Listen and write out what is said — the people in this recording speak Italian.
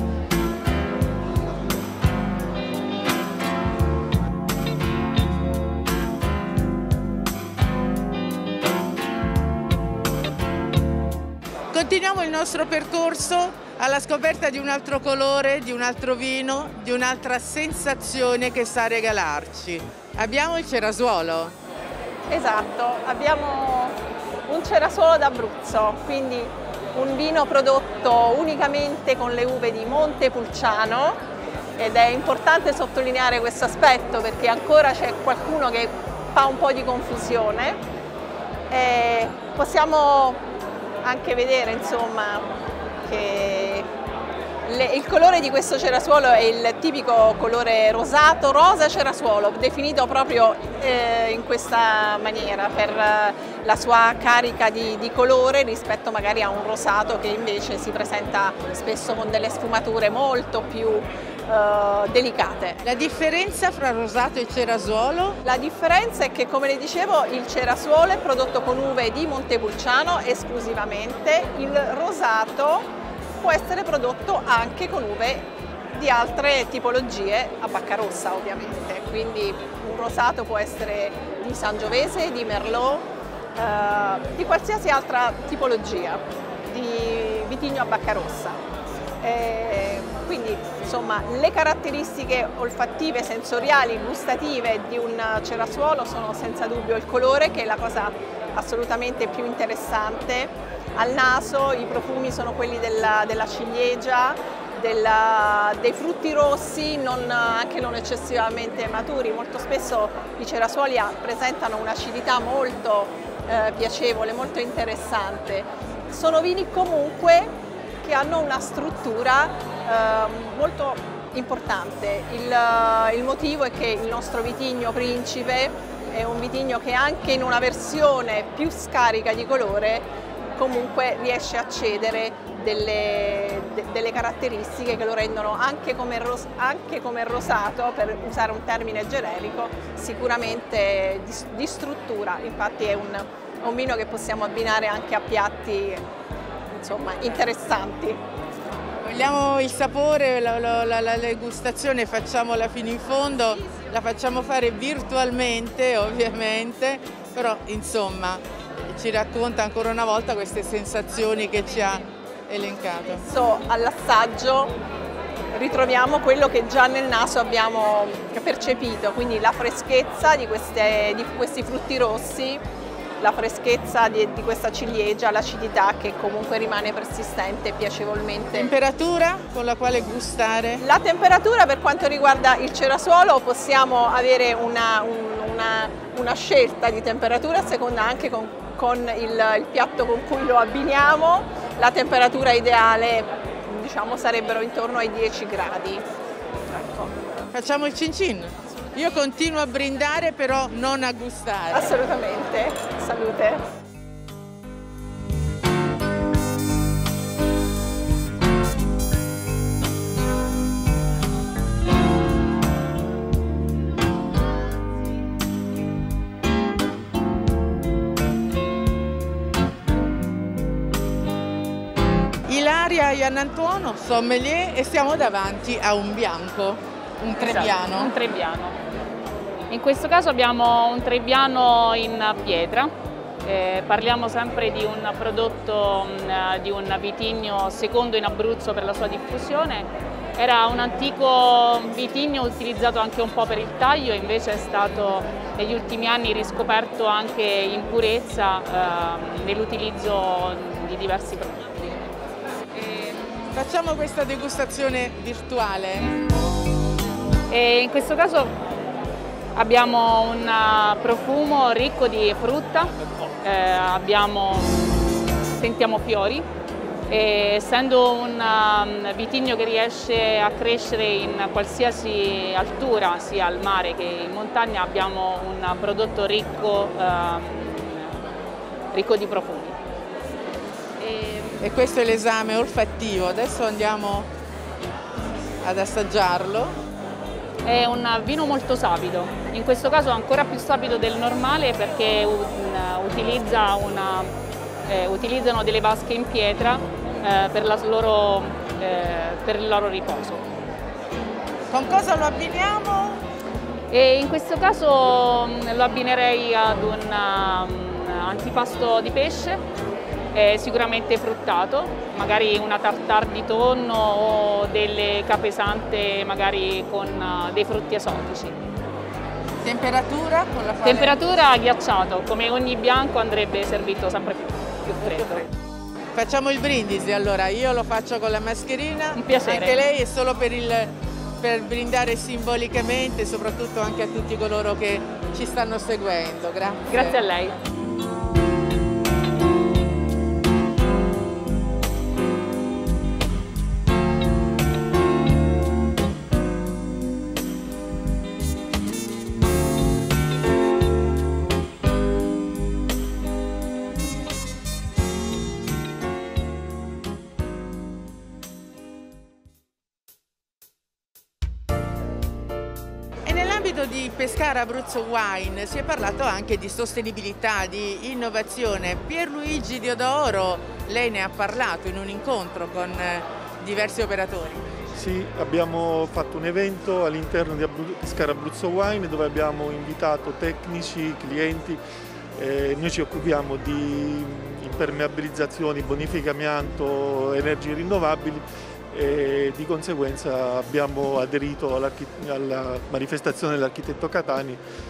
Nostro percorso alla scoperta di un altro colore, di un altro vino, di un'altra sensazione che sa regalarci. Abbiamo il cerasuolo. Esatto, abbiamo un cerasuolo d'Abruzzo, quindi un vino prodotto unicamente con le uve di Montepulciano ed è importante sottolineare questo aspetto perché ancora c'è qualcuno che fa un po' di confusione. E possiamo anche vedere insomma, che le, il colore di questo cerasuolo è il tipico colore rosato, rosa cerasuolo, definito proprio eh, in questa maniera per eh, la sua carica di, di, colore rispetto magari a un rosato che invece si presenta spesso con delle sfumature molto più eh, delicate. La differenza fra rosato e cerasuolo? La differenza è che come le dicevo il cerasuolo è prodotto con uve di Montepulciano esclusivamente, il rosato può essere prodotto anche con uve di altre tipologie a bacca rossa ovviamente, quindi un rosato può essere di Sangiovese, di Merlot, eh, di qualsiasi altra tipologia di vitigno a bacca rossa. Eh, quindi insomma le caratteristiche olfattive, sensoriali, gustative di un cerasuolo sono senza dubbio il colore che è la cosa assolutamente più interessante. Al naso i profumi sono quelli della, della ciliegia, della, dei frutti rossi non, anche non eccessivamente maturi, molto spesso i cerasuoli presentano un'acidità molto eh, piacevole, molto interessante. Sono vini comunque che hanno una struttura molto importante. Il, eh, il motivo è che il nostro vitigno principe è un vitigno che anche in una versione più scarica di colore comunque riesce a cedere delle, de, delle caratteristiche che lo rendono anche come, ros, anche come, rosato, per usare un termine generico, sicuramente di, di struttura, infatti è un, un vino che possiamo abbinare anche a piatti insomma, interessanti. Vogliamo il sapore, la, la, la, la degustazione facciamola fino in fondo, la facciamo fare virtualmente ovviamente, però insomma ci racconta ancora una volta queste sensazioni che ci ha elencato. Adesso all'assaggio ritroviamo quello che già nel naso abbiamo percepito, quindi la freschezza di, queste, di questi frutti rossi, la freschezza di, di, questa ciliegia, l'acidità che comunque rimane persistente piacevolmente. Temperatura con la quale gustare? La temperatura per quanto riguarda il cerasuolo possiamo avere una, una, una scelta di temperatura a seconda anche con, con il, il piatto con cui lo abbiniamo, la temperatura ideale diciamo sarebbero intorno ai 10 gradi. Ecco. Facciamo il cin cin? Io continuo a brindare però non a gustare. Assolutamente, salute. Ilaria Iannantuono, sommelier e siamo davanti a un bianco, un trebbiano. Esatto, un trebbiano. In questo caso abbiamo un trebbiano in pietra, eh, parliamo sempre di un prodotto mh, mm, di un vitigno secondo in Abruzzo per la sua diffusione. Era un antico vitigno utilizzato anche un po' per il taglio, invece è stato negli ultimi anni riscoperto anche in purezza eh, nell'utilizzo di diversi prodotti. Facciamo questa degustazione virtuale. E in questo caso abbiamo un uh, profumo ricco di frutta, eh, abbiamo, sentiamo fiori e essendo un um, vitigno che riesce a crescere in qualsiasi altura, sia al mare che in montagna, abbiamo un prodotto ricco, um, ricco di profumi e questo è l'esame olfattivo. Adesso andiamo ad assaggiarlo. È un vino molto sapido, in questo caso ancora più sapido del normale perché utilizza una, eh, utilizzano delle vasche in pietra eh, per, loro, eh, per, il loro riposo. Con cosa lo abbiniamo? E in questo caso lo abbinerei ad un um, antipasto di pesce eh, sicuramente fruttato, magari una tartare di tonno o delle capesante magari con uh, dei frutti esotici. Temperatura? Temperatura ghiacciato, come ogni bianco andrebbe servito sempre più, più freddo. Facciamo il brindisi allora, io lo faccio con la mascherina, Un piacere. anche lei è solo per, il, per brindare simbolicamente, soprattutto anche a tutti coloro che ci stanno seguendo. Grazie. Grazie a lei. Abruzzo Wine si è parlato anche di sostenibilità, di innovazione. Pierluigi Diodoro, lei ne ha parlato in un incontro con eh, diversi operatori. Sì, abbiamo fatto un evento all'interno di Pescara Abruzzo Wine dove abbiamo invitato tecnici, clienti. Eh, noi ci occupiamo di impermeabilizzazioni, bonifica amianto, energie rinnovabili e di conseguenza abbiamo aderito alla manifestazione dell'architetto Catani